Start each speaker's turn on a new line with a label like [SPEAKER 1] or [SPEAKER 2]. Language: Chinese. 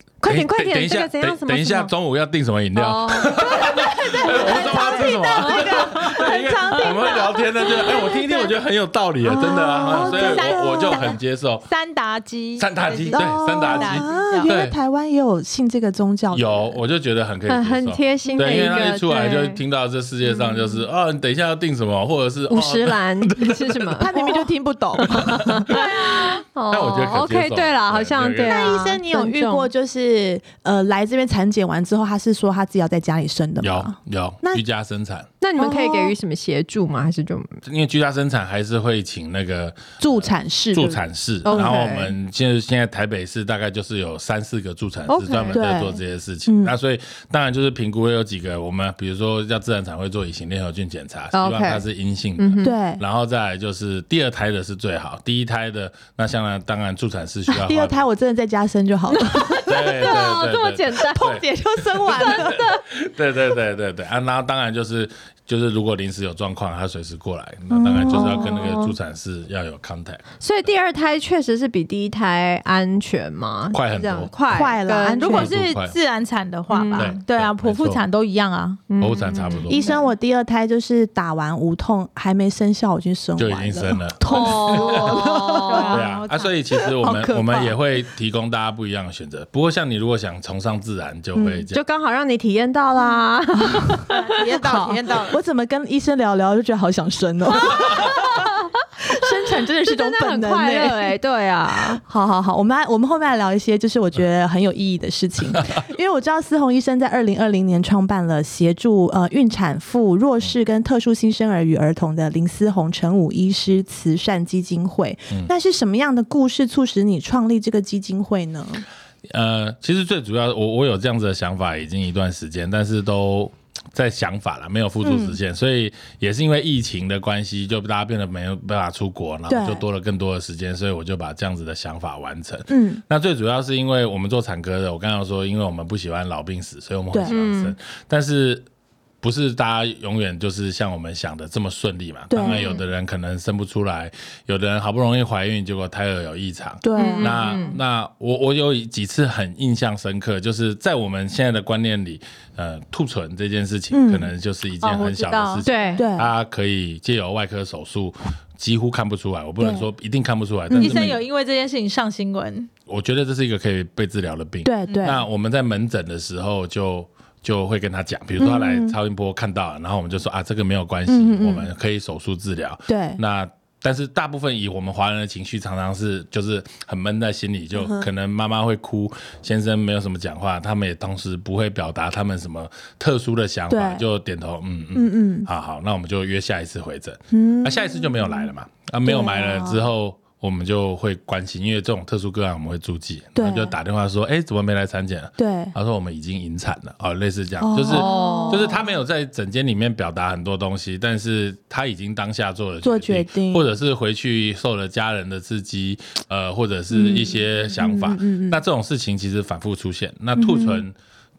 [SPEAKER 1] 快点
[SPEAKER 2] 等
[SPEAKER 1] 快点
[SPEAKER 2] 等一
[SPEAKER 1] 这
[SPEAKER 2] 下，
[SPEAKER 1] 个怎样
[SPEAKER 2] 等
[SPEAKER 1] 什么
[SPEAKER 2] 等一下，
[SPEAKER 1] 什么
[SPEAKER 2] 中午要订什么饮料？
[SPEAKER 1] 哦，
[SPEAKER 2] 我知道他吃什么，对，因为我们会聊天呢，就哎，我听一听，我觉得很有道理啊，真的啊，
[SPEAKER 3] 哦
[SPEAKER 2] 所以
[SPEAKER 3] 真的
[SPEAKER 2] 我我就很接受。
[SPEAKER 4] 三达基，
[SPEAKER 2] 三达基
[SPEAKER 4] 对
[SPEAKER 3] 哦
[SPEAKER 2] 三达
[SPEAKER 4] 基
[SPEAKER 3] 啊，
[SPEAKER 4] 对
[SPEAKER 3] 原来台湾也有信这个宗教的人，
[SPEAKER 2] 有，我就觉得很可以接
[SPEAKER 1] 很
[SPEAKER 2] 受，
[SPEAKER 1] 很贴心的
[SPEAKER 2] 对，因
[SPEAKER 1] 一
[SPEAKER 2] 为他
[SPEAKER 1] 个，
[SPEAKER 2] 一出来就
[SPEAKER 1] 对嗯
[SPEAKER 2] 听到这世界上就是哦，你等一下要订什么，或者是
[SPEAKER 1] 五十。
[SPEAKER 2] 哦
[SPEAKER 1] 岚 是什么？
[SPEAKER 3] 他明明就听不 懂。
[SPEAKER 1] 哦
[SPEAKER 2] 但我觉得可接
[SPEAKER 1] OK，
[SPEAKER 2] 受
[SPEAKER 1] 对了，
[SPEAKER 2] 对
[SPEAKER 1] 好像
[SPEAKER 2] 对
[SPEAKER 1] 对啊。
[SPEAKER 3] 那医生，你有遇过
[SPEAKER 1] 尊重
[SPEAKER 3] 就是呃来这边产检完之后，他是说他自己要在家里生的
[SPEAKER 2] 有
[SPEAKER 3] 吗？那
[SPEAKER 2] 有居家生产，
[SPEAKER 1] 那你们可以给予什么协助吗？还是就
[SPEAKER 2] 因为居家生产还是会请那个
[SPEAKER 3] 助产士，
[SPEAKER 2] 助产士，
[SPEAKER 1] OK
[SPEAKER 2] 然后我们现在现在台北市大概就是有三四个助产
[SPEAKER 1] OK
[SPEAKER 2] 士专门在做这些事情。
[SPEAKER 3] 嗯
[SPEAKER 2] 那所以当然就是评估会有几个，我们比如说要自然产会做乙型链球菌检查，希望
[SPEAKER 1] OK 嗯
[SPEAKER 2] 它是阴性的。
[SPEAKER 3] 对不对。
[SPEAKER 2] 然后再来就是第二胎的是最好，第一胎的那当然当然助产士需要
[SPEAKER 3] 啊第二胎
[SPEAKER 2] 花
[SPEAKER 3] 我真的在家生就好了，
[SPEAKER 2] 对对
[SPEAKER 1] 哦
[SPEAKER 2] 对，
[SPEAKER 1] 这么
[SPEAKER 2] 对
[SPEAKER 1] 简单？
[SPEAKER 3] 碰 姐就生完了。
[SPEAKER 2] 对对对对对啊，那当然就是就是如果临时有状况，他随时过来，那当然就是要跟那个助产士要有 contact，
[SPEAKER 1] 所以第二胎确实是比第一胎安全吗？
[SPEAKER 2] 快很
[SPEAKER 1] 这样
[SPEAKER 2] 多
[SPEAKER 1] 快
[SPEAKER 3] 快了
[SPEAKER 1] 跟
[SPEAKER 3] 安全
[SPEAKER 4] 如果
[SPEAKER 2] 速度
[SPEAKER 4] 是
[SPEAKER 2] 快
[SPEAKER 4] 自然产的话吧
[SPEAKER 2] 嗯，
[SPEAKER 4] 对啊，
[SPEAKER 2] 对
[SPEAKER 4] 剖腹
[SPEAKER 2] 没错
[SPEAKER 4] 产都一样啊。
[SPEAKER 2] 剖腹产差不多
[SPEAKER 3] 医生，我第二胎就是打完无痛，还没生效，我已经生
[SPEAKER 2] 就已
[SPEAKER 3] 完
[SPEAKER 2] 经生了。
[SPEAKER 3] 痛死我了。
[SPEAKER 2] 对啊
[SPEAKER 1] 哦，
[SPEAKER 4] 好，惨
[SPEAKER 2] 啊，所以其实我
[SPEAKER 3] 好
[SPEAKER 2] 们
[SPEAKER 3] 可怕
[SPEAKER 2] 我们也会提供大家不一样的选择。不过像你如果想崇尚自然，就会这
[SPEAKER 1] 就
[SPEAKER 2] 样。
[SPEAKER 1] 刚好让你体验到 啦。
[SPEAKER 4] 体验到，
[SPEAKER 3] 好
[SPEAKER 4] 体验到了。
[SPEAKER 3] 我怎么跟医生聊聊就觉得好想生哦。 生产真的是
[SPEAKER 1] 这
[SPEAKER 3] 种
[SPEAKER 1] 真的
[SPEAKER 3] 本
[SPEAKER 1] 很
[SPEAKER 3] 能
[SPEAKER 1] 快
[SPEAKER 3] 欸
[SPEAKER 1] 乐哎，对啊，
[SPEAKER 3] 好好好，我们来我们后面来聊一些就是我觉得很有意义的事 情，因为我知道思红医生在二零二零年创办了协助呃孕产妇、弱势跟特殊新生儿与儿童的林思红陈武医师慈善基金会。
[SPEAKER 2] 嗯
[SPEAKER 3] 那是什么样的故事促使你创立这个基金会呢？
[SPEAKER 2] 呃，其实最主要，我我有这样子的想法已经一段时间，但是都。在想法了，没有付诸实现，所以也是因为疫情的关系，就大家变得没有办法出国，然
[SPEAKER 3] 对
[SPEAKER 2] 后就多了更多的时间，所以我就把这样子的想法完成。
[SPEAKER 3] 嗯，
[SPEAKER 2] 那最主要是因为我们做产科的，我刚刚说，因为我们不喜欢老病死，所以我们会
[SPEAKER 3] 对
[SPEAKER 2] 喜欢生，但是。不是大家永远就是像我们想的这么顺利嘛？
[SPEAKER 3] 对
[SPEAKER 2] 当然，有的人可能生不出来，有的人好不容易怀孕，结果胎儿有异常。
[SPEAKER 3] 对，
[SPEAKER 2] 那
[SPEAKER 3] 嗯
[SPEAKER 2] 那我我有几次很印象深刻，就是在我们现在的观念里，呃，兔唇这件事情
[SPEAKER 3] 嗯
[SPEAKER 2] 可能就是一件
[SPEAKER 4] 哦我
[SPEAKER 2] 很
[SPEAKER 4] 知
[SPEAKER 2] 小的
[SPEAKER 4] 道
[SPEAKER 2] 事情，
[SPEAKER 1] 对
[SPEAKER 3] 对，
[SPEAKER 2] 它可以借由外科手术几乎看不出来，我不能
[SPEAKER 3] 对嗯
[SPEAKER 2] 说一定看不出来，但
[SPEAKER 4] 医
[SPEAKER 2] 是
[SPEAKER 4] 生
[SPEAKER 2] 每
[SPEAKER 4] 有因为这件事情上新闻，
[SPEAKER 2] 我觉得这是一个可以被治疗的病。
[SPEAKER 3] 对对，
[SPEAKER 2] 嗯那我们在门诊的时候就。就会跟他讲，比如说他来
[SPEAKER 3] 嗯
[SPEAKER 2] 超音波看到了，然后我们就说啊，这个没有关系，
[SPEAKER 3] 嗯嗯嗯
[SPEAKER 2] 我们可以手术治疗。
[SPEAKER 3] 对，
[SPEAKER 2] 那但是大部分以我们华人的情绪，常常是就是很闷在心里，就
[SPEAKER 3] 嗯
[SPEAKER 2] 可能妈妈会哭，先生没有什么讲话，他们也同时不会表达他们什么特殊的想法，
[SPEAKER 3] 对
[SPEAKER 2] 就点头，嗯嗯，
[SPEAKER 3] 嗯嗯
[SPEAKER 2] 好好，那我们就约下一次回诊，
[SPEAKER 3] 嗯
[SPEAKER 2] 那、，下一次就没有来了嘛，啊没有来了之后。我们就会关心，因为这种特殊个案我们会注记，
[SPEAKER 3] 对
[SPEAKER 2] 然后就打电话说：“哎、怎么没来产检啊？”
[SPEAKER 3] 对，
[SPEAKER 2] 他说：“我们已经引产了。”哦，类似这样，就是
[SPEAKER 3] 哦
[SPEAKER 2] 就是他没有在整间里面表达很多东西，但是他已经当下做了
[SPEAKER 3] 做决
[SPEAKER 2] 决
[SPEAKER 3] 定
[SPEAKER 2] 或者是回去受了家人的刺激，呃，或者是一些想法。
[SPEAKER 3] 嗯嗯嗯
[SPEAKER 2] 那这种事情其实反复出现。那兔唇。